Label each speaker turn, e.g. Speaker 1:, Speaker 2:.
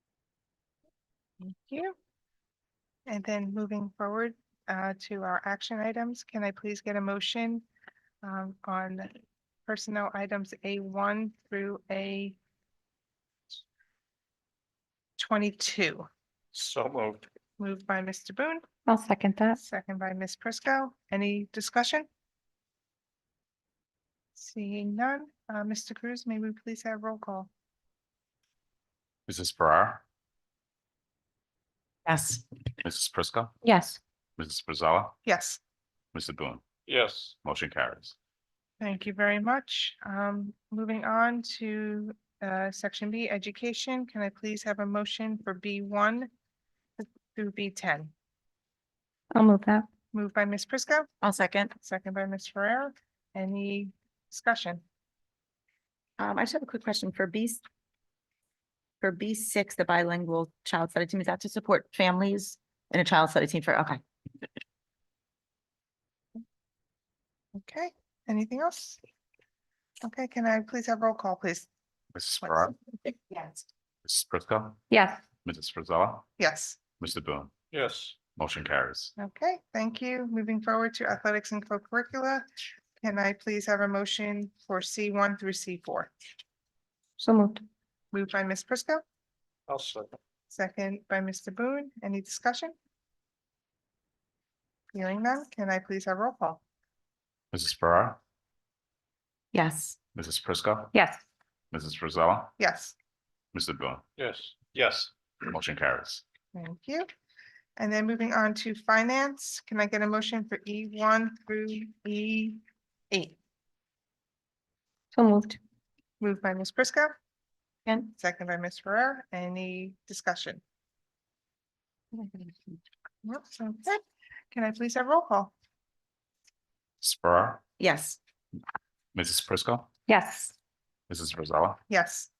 Speaker 1: Thank you. And then moving forward uh, to our action items, can I please get a motion um, on personnel items A1 through A 22?
Speaker 2: So moved.
Speaker 1: Moved by Mr. Boone,
Speaker 3: I'll second that.
Speaker 1: second by Ms. Prisco. Any discussion? Seeing none, Uh, Mr. Cruz, may we please have roll call?
Speaker 4: Mrs. Farrar,
Speaker 5: yes,
Speaker 4: Mrs. Prisco,
Speaker 3: Yes,
Speaker 4: Mrs. Frizella,
Speaker 1: Yes.
Speaker 4: Mr. Boone,
Speaker 2: Yes,
Speaker 4: motion carries.
Speaker 1: Thank you very much. Um, moving on to, uh, section B, education. Can I please have a motion for B one through B ten?
Speaker 3: I'll move that.
Speaker 1: Moved by Ms. Prisco,
Speaker 5: I'll second.
Speaker 1: second by Ms. Ferrer. Any discussion?
Speaker 5: Um, I just have a quick question for B. For B six, the bilingual child study team, is that to support families in a child study team for, okay.
Speaker 1: Okay, anything else? Okay, can I please have roll call, please?
Speaker 4: Mrs. Farrar,
Speaker 5: Yes.
Speaker 4: Mrs. Prisco,
Speaker 3: Yes,
Speaker 4: Mrs. Frizella,
Speaker 1: Yes,
Speaker 4: Mr. Boone,
Speaker 2: yes,
Speaker 4: motion carries.
Speaker 1: okay, thank you. Moving forward to athletics and co-curricula. Can I please have a motion for C one through C four?
Speaker 3: so moved.
Speaker 1: Moved by Ms. Prisco,
Speaker 2: I'll second.
Speaker 1: Second by Mr. Boone. Any discussion? Hearing none, can I please have roll call?
Speaker 4: Mrs. Farrar,
Speaker 5: Yes.
Speaker 4: Mrs. Prisco,
Speaker 3: Yes,
Speaker 4: Mrs. Frizella,
Speaker 1: Yes,
Speaker 4: Mr. Boone,
Speaker 2: Yes, yes,
Speaker 4: motion carries.
Speaker 1: thank you. And then moving on to finance, can I get a motion for E one through E eight?
Speaker 3: so moved.
Speaker 1: Moved by Ms. Prisco,
Speaker 5: And
Speaker 1: second by Ms. Ferrer. Any discussion? Nope, sounds good. Can I please have roll call?
Speaker 4: Mrs. Farrar,
Speaker 5: yes,
Speaker 4: Mrs. Prisco,
Speaker 3: Yes,
Speaker 4: Mrs. Frizella,
Speaker 1: Yes,